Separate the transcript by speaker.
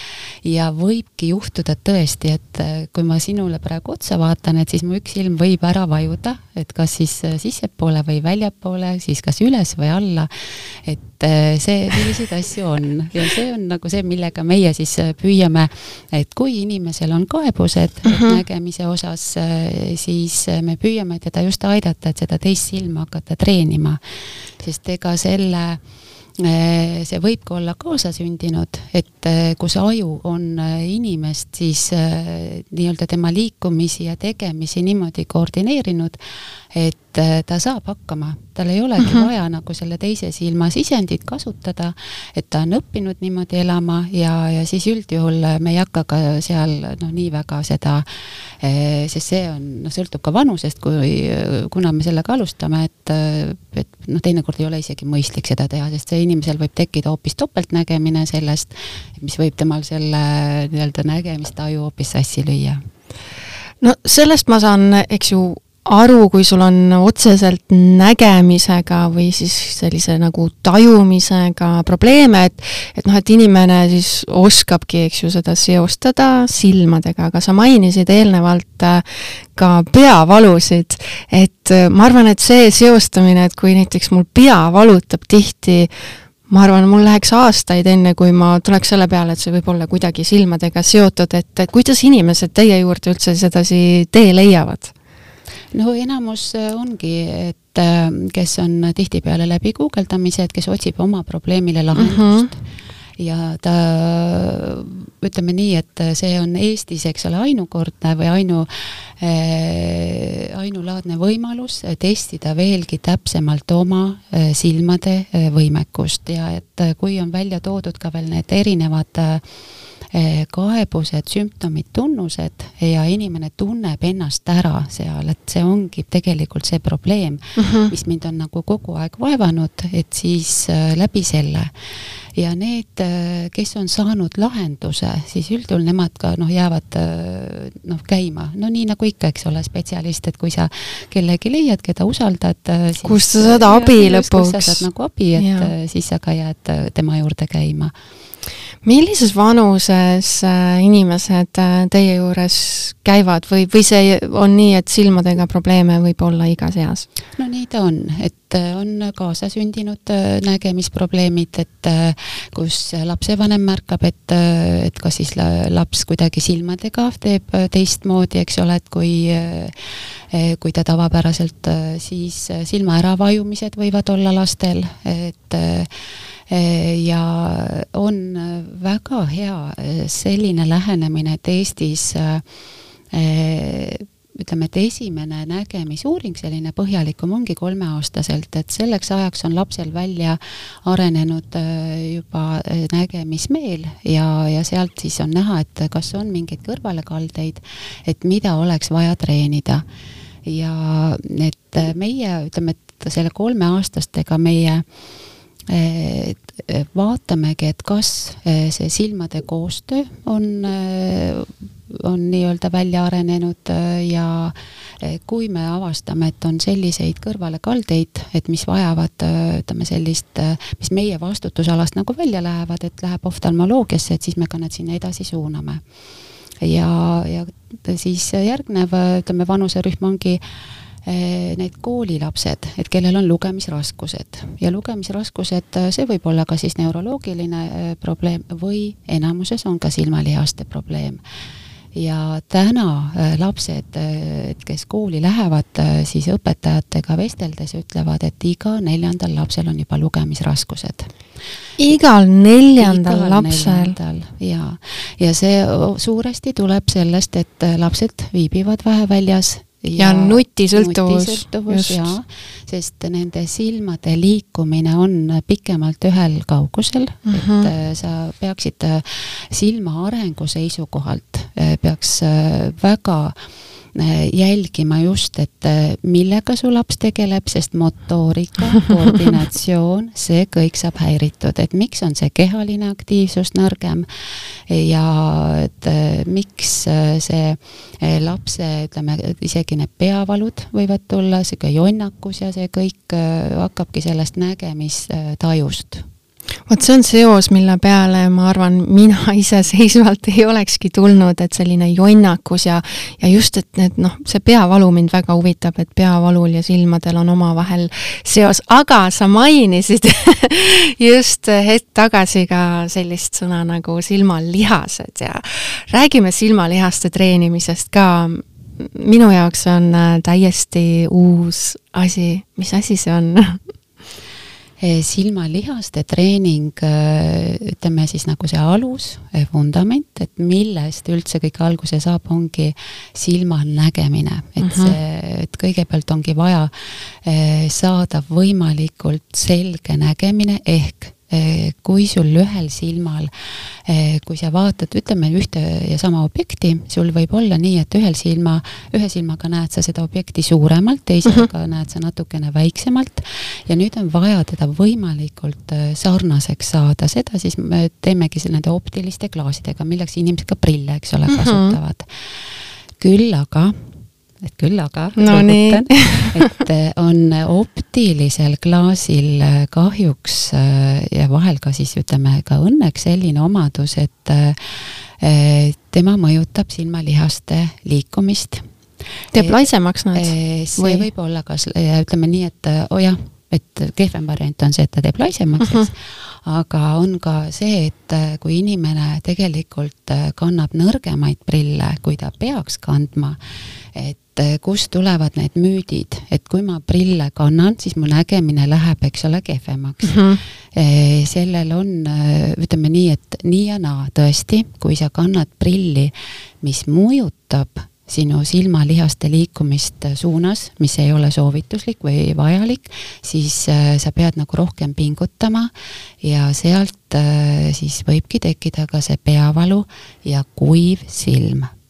Speaker 1: ja võibki juhtuda tõesti, et kui ma sinule praegu otsa vaatan, et siis mu üks silm võib ära vajuda, et kas siis sissepoole või väljapoole, siis kas üles või alla. et et äh, see, selliseid asju on ja see on nagu see, millega meie siis äh, püüame, et kui inimesel on kaebused uh -huh. nägemise osas, äh, siis me püüame teda just aidata, et seda teist silma hakata treenima. sest ega selle see võib ka olla kaasasündinud, et kus aju on inimest siis nii-öelda tema liikumisi ja tegemisi niimoodi koordineerinud, et äh, ta saab hakkama, tal ei olegi mm -hmm. vaja nagu selle teise silma sisendit kasutada, et ta on õppinud niimoodi elama ja, ja siis üldjuhul me ei hakka ka seal noh, nii väga seda, äh, sest see on, noh, sõltub ka vanusest, kui, kuna me sellega alustame, et, et noh, teinekord ei ole isegi mõistlik seda teha, sest see inimesel võib tekkida hoopis topeltnägemine sellest, mis võib temal selle nii-öelda nägemistaju hoopis sassi lüüa
Speaker 2: no sellest ma saan, eks ju, aru, kui sul on otseselt nägemisega või siis sellise nagu tajumisega probleeme, et et noh, et inimene siis oskabki, eks ju, seda seostada silmadega, aga sa mainisid eelnevalt äh, ka peavalusid, et äh, ma arvan, et see seostamine, et kui näiteks mul pea valutab tihti, ma arvan, mul läheks aastaid, enne kui ma tuleks selle peale, et see võib olla kuidagi silmadega seotud, et kuidas inimesed teie juurde üldse sedasi tee leiavad?
Speaker 1: No enamus äh, ongi, et äh, kes on tihtipeale läbi guugeldamise, et kes otsib oma probleemile lahendust mm. -hmm ja ta, ütleme nii, et see on Eestis, eks ole, ainukordne või ainu äh,, ainulaadne võimalus testida veelgi täpsemalt oma äh, silmade äh, võimekust ja et kui on välja toodud ka veel need erinevad äh, kaebused, sümptomid, tunnused ja inimene tunneb ennast ära seal, et see ongi tegelikult see probleem mhm. -huh. mis mind on nagu kogu aeg vaevanud, et siis äh, läbi selle ja need, äh, kes on saanud lahenduse, siis üldjuhul nemad ka noh, jäävad noh, käima, no nii nagu ikka, eks ole, spetsialist, et kui sa kellegi leiad, keda usaldad.
Speaker 2: kust sa saad abi lõpuks.
Speaker 1: kust sa saad nagu abi, et ja. siis sa ka jääd tema juurde käima
Speaker 2: millises vanuses äh, inimesed äh, teie juures käivad või, või see on nii, et silmadega probleeme võib olla igas eas?
Speaker 1: no nii ta on, et äh, on kaasasündinud nägemisprobleemid, et kus lapsevanem märkab, et, et kas siis laps kuidagi silmadega teeb teistmoodi, eks ole, et kui kui ta tavapäraselt siis silma äravajumised võivad olla lastel, et ja on väga hea selline lähenemine, et Eestis ütleme, et esimene nägemisuuring, selline põhjalikum, ongi kolmeaastaselt, et selleks ajaks on lapsel välja arenenud juba nägemismeel ja, ja sealt siis on näha, et kas on mingeid kõrvalekaldeid, et mida oleks vaja treenida. ja et meie, ütleme, et selle kolmeaastastega meie vaatamegi, et kas see silmade koostöö on on nii-öelda välja arenenud äh, ja äh, kui me avastame, et on selliseid kõrvalekaldeid, et mis vajavad, äh, ütleme sellist, mis meie vastutusalast nagu välja lähevad, et läheb oftalmoloogiasse, et siis me ka need sinna edasi suuname. ja, ja siis järgnev, ütleme, vanuserühm ongi need koolilapsed, et kellel on lugemisraskused ja lugemisraskused, see võib olla ka siis neuroloogiline probleem või enamuses on ka silmalihaste probleem ja täna äh, lapsed, äh, kes kooli lähevad, äh, siis õpetajatega vesteldes ütlevad, et iga neljandal lapsel on juba lugemisraskused.
Speaker 2: igal neljandal igal lapsel?
Speaker 1: jaa, ja see suuresti tuleb sellest, et lapsed viibivad vähe väljas
Speaker 2: ja, ja nutisõltuvus.
Speaker 1: nutisõltuvus jaa, sest nende silmade liikumine on pikemalt ühel kaugusel mm, -hmm. et mhm. äh, sa peaksid äh, silma arengu seisukohalt, äh, peaks väga jälgima just, et äh, millega su laps tegeleb, sest motoorika, koordinatsioon, see kõik saab häiritud, et miks on see kehaline aktiivsus nõrgem? Ja et äh, miks see lapse, ütleme, isegi need peavalud võivad tulla, sihuke jonnakus ja see kõik hakkabki sellest nägemistajust
Speaker 2: vot see on seos, mille peale ma arvan, mina iseseisvalt ei olekski tulnud, et selline jonnakus ja ja just, et need noh, see peavalu mind väga huvitab, et peavalul ja silmadel on omavahel seos, aga sa mainisid just hetk tagasi ka sellist sõna nagu silmalihased ja räägime silmalihaste treenimisest ka. Minu jaoks on äh, täiesti uus asi, mis asi see on
Speaker 1: silmalihaste treening, eh, ütleme siis nagu see alus, eh, vundament, et millest üldse kõik alguse saab, ongi silma nägemine, et mm -hmm. see, et kõigepealt ongi vaja saada võimalikult selge nägemine ehk Eh, kui sul ühel silmal, eh, kui sa vaatad, ütleme ühte ja sama objekti, sul võib olla nii, et ühel silma, ühe silmaga näed sa seda objekti suuremalt, teisega mm -hmm. näed sa natukene väiksemalt ja nüüd on vaja teda võimalikult eh, sarnaseks saada, seda siis me teemegi nende optiliste klaasidega, milleks inimesed ka prille, eks ole, mhm. kasutavad mm. -hmm. küll aga et küll aga
Speaker 2: no rõhutan,
Speaker 1: et äh, on optilisel klaasil äh, kahjuks äh, ja vahel ka siis ütleme ka õnneks selline omadus, et tema mõjutab silmalihaste liikumist.
Speaker 2: teeb laisemaks nad?
Speaker 1: see või? võib olla kas, ütleme nii, et oo oh jah, et kehvem variant on see, et ta teeb laisemaks uh, -huh. aga on ka see, et kui inimene tegelikult kannab nõrgemaid prille, kui ta peaks kandma, et eh, kust tulevad need müüdid, et kui ma prille kannan, siis mu nägemine läheb, eks ole, kehvemaks mm. -hmm. sellel on, ütleme nii, et nii ja naa, tõesti, kui sa kannad prilli, mis mõjutab sinu silmalihaste liikumist suunas, mis ei ole soovituslik või vajalik, siis sa pead nagu rohkem pingutama ja sealt siis võibki tekkida ka see peavalu ja kuiv silm